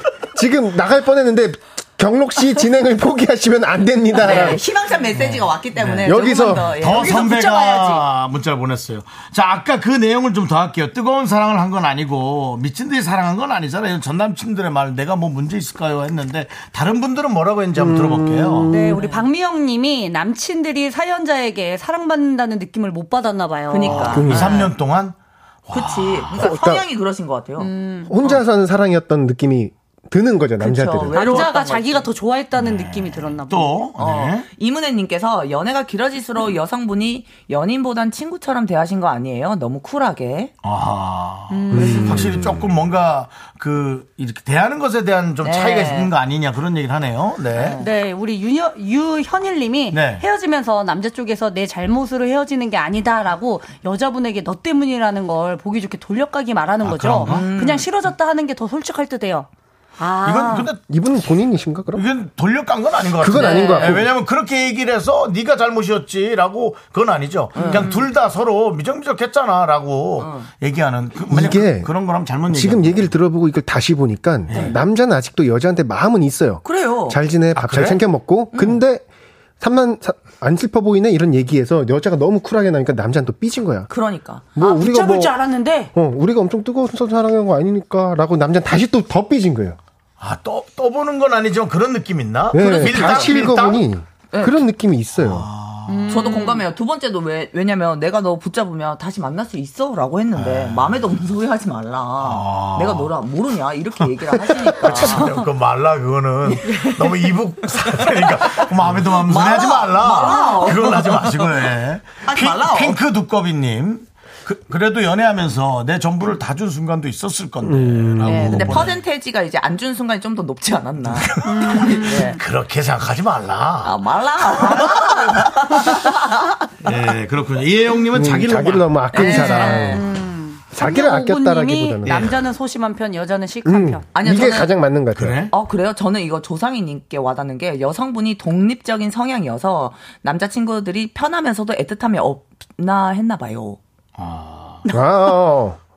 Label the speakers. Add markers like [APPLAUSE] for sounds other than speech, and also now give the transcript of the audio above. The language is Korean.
Speaker 1: 지금 나갈 뻔했는데 경록 씨 진행을 포기하시면 안 됩니다.
Speaker 2: 네, 희망찬 메시지가 왔기 때문에
Speaker 3: 네. 여기서
Speaker 2: 조금만
Speaker 3: 더,
Speaker 2: 더, 예.
Speaker 3: 선배가 문자를 보냈어요. 자 아까 그 내용을 좀 더 할게요. 뜨거운 사랑을 한 건 아니고 미친 듯이 사랑한 건 아니잖아요. 전 남친들의 말 내가 뭐 문제 있을까요 했는데 다른 분들은 뭐라고 했는지 한번 들어볼게요.
Speaker 4: 네, 우리 박미영 님이 남친들이 사연자에게 사랑받는다는 느낌을 못 받았나 봐요.
Speaker 2: 그니까.
Speaker 1: 음.
Speaker 3: 2, 3년 동안
Speaker 2: 그치. 그러니까
Speaker 1: 어, 나-
Speaker 2: 성향이 그러신 것 같아요.
Speaker 4: 음.
Speaker 1: 혼자 사는 사랑이었던 느낌이 드는 거죠,
Speaker 4: 아,
Speaker 1: 남자들은.
Speaker 4: 남자가 자기가 더 좋아했다는 느낌이 들었나 봐요.
Speaker 3: 또 네.
Speaker 2: 어, 이문혜님께서 연애가 길어질수록 여성분이 연인보단 친구처럼 대하신 거 아니에요? 너무 쿨하게.
Speaker 3: 아, 확실히 조금 뭔가 그 이렇게 대하는 것에 대한 좀
Speaker 4: 네.
Speaker 3: 차이가 있는 거 아니냐 그런 얘기를 하네요. 네.
Speaker 4: 네, 우리 윤여, 유현일 님이
Speaker 3: 네.
Speaker 4: 헤어지면서 남자 쪽에서 내 잘못으로 헤어지는 게 아니다라고 여자분에게 너 때문이라는 걸 보기 좋게 돌려가기 말하는 거죠. 음.
Speaker 3: 그런가?
Speaker 4: 그냥 싫어졌다 하는 게 더 솔직할 듯 해요. 아.
Speaker 3: 이건 근데
Speaker 1: 이분은 본인이신가 그럼?
Speaker 3: 이건 돌려간 건 아닌 것 같아요.
Speaker 1: 그건 아닌 것 같고.
Speaker 3: 왜냐면 그렇게 얘기를 해서 네가 잘못이었지라고 그건 아니죠.
Speaker 1: 음.
Speaker 3: 그냥 둘 다 서로 미적미적했잖아라고 얘기하는 그, 만약
Speaker 1: 어. 이게
Speaker 3: 그, 런 거라면 잘못 얘기.
Speaker 1: 지금 얘기를 들어보고 이걸 다시 보니까
Speaker 4: 네.
Speaker 1: 남자는 아직도 여자한테 마음은 있어요.
Speaker 2: 그래요.
Speaker 1: 잘 지내, 밥 잘
Speaker 3: 아, 그래?
Speaker 1: 챙겨
Speaker 4: 음.
Speaker 1: 먹고. 근데 삼만 사- 안 슬퍼 보이네 이런 얘기에서 여자가 너무 쿨하게 나니까 남자는 또 삐진 거야.
Speaker 2: 그러니까.
Speaker 1: 뭐 우리가
Speaker 4: 아, 붙잡을
Speaker 1: 뭐
Speaker 4: 줄 알았는데
Speaker 1: 어, 우리가 엄청 뜨거운 사랑한 거 아니니까라고 남자는 다시 또 더 삐진 거예요.
Speaker 3: 아, 또, 또 보는 건 아니지만 그런 느낌 있나?
Speaker 1: 네,
Speaker 3: 밀당,
Speaker 1: 다시
Speaker 3: 밀당?
Speaker 1: 읽어보니
Speaker 2: 네.
Speaker 1: 그런 느낌이 있어요.
Speaker 2: 저도 공감해요. 두 번째도 왜, 왜냐면 내가 너 붙잡으면 다시 만날 수 있어? 라고 했는데, 마음에도 없는 소리 하지 말라. 내가 너라, 모르냐? 이렇게 얘기를 하시니까.
Speaker 3: [LAUGHS] 그 말라 그거는 너무 이북 사태니까 그 마음에도 마음 무슨
Speaker 2: 말라,
Speaker 3: 하지 말라
Speaker 2: 말라.
Speaker 3: 그건 하지 마시고 예.
Speaker 2: 하지
Speaker 3: 핑-
Speaker 2: 말라.
Speaker 3: 핑크 두꺼비님 그, 그래도 연애하면서 내 전부를 다 준 순간도 있었을 건데
Speaker 1: 음.
Speaker 3: 라고
Speaker 2: 네, 근데
Speaker 3: 보내-
Speaker 2: 퍼센테이지가 이제 안 준 순간이 좀 더 높지 않았나. 네.
Speaker 3: 그렇게 생각하지 말라
Speaker 2: 아, 말라.
Speaker 3: 예 그렇군요 이혜영님은
Speaker 1: 음,
Speaker 3: 자기를,
Speaker 1: 자기를
Speaker 3: 막-
Speaker 1: 너무 아낀
Speaker 3: 예.
Speaker 1: 사람. 자기를 아꼈다라기보다는.
Speaker 4: 님이 남자는 소심한 편, 여자는 그러니까
Speaker 1: 음.
Speaker 4: 실컷한 편.
Speaker 2: 아니요,
Speaker 1: 이게
Speaker 2: 저는-
Speaker 1: 가장 맞는 것 같아요.
Speaker 2: 어, 그래요? 저는 이거 조상희님께 와닿는 게 여성분이 독립적인 성향이어서 남자친구들이 편하면서도 애틋함이 없나 했나 봐요.
Speaker 1: 아,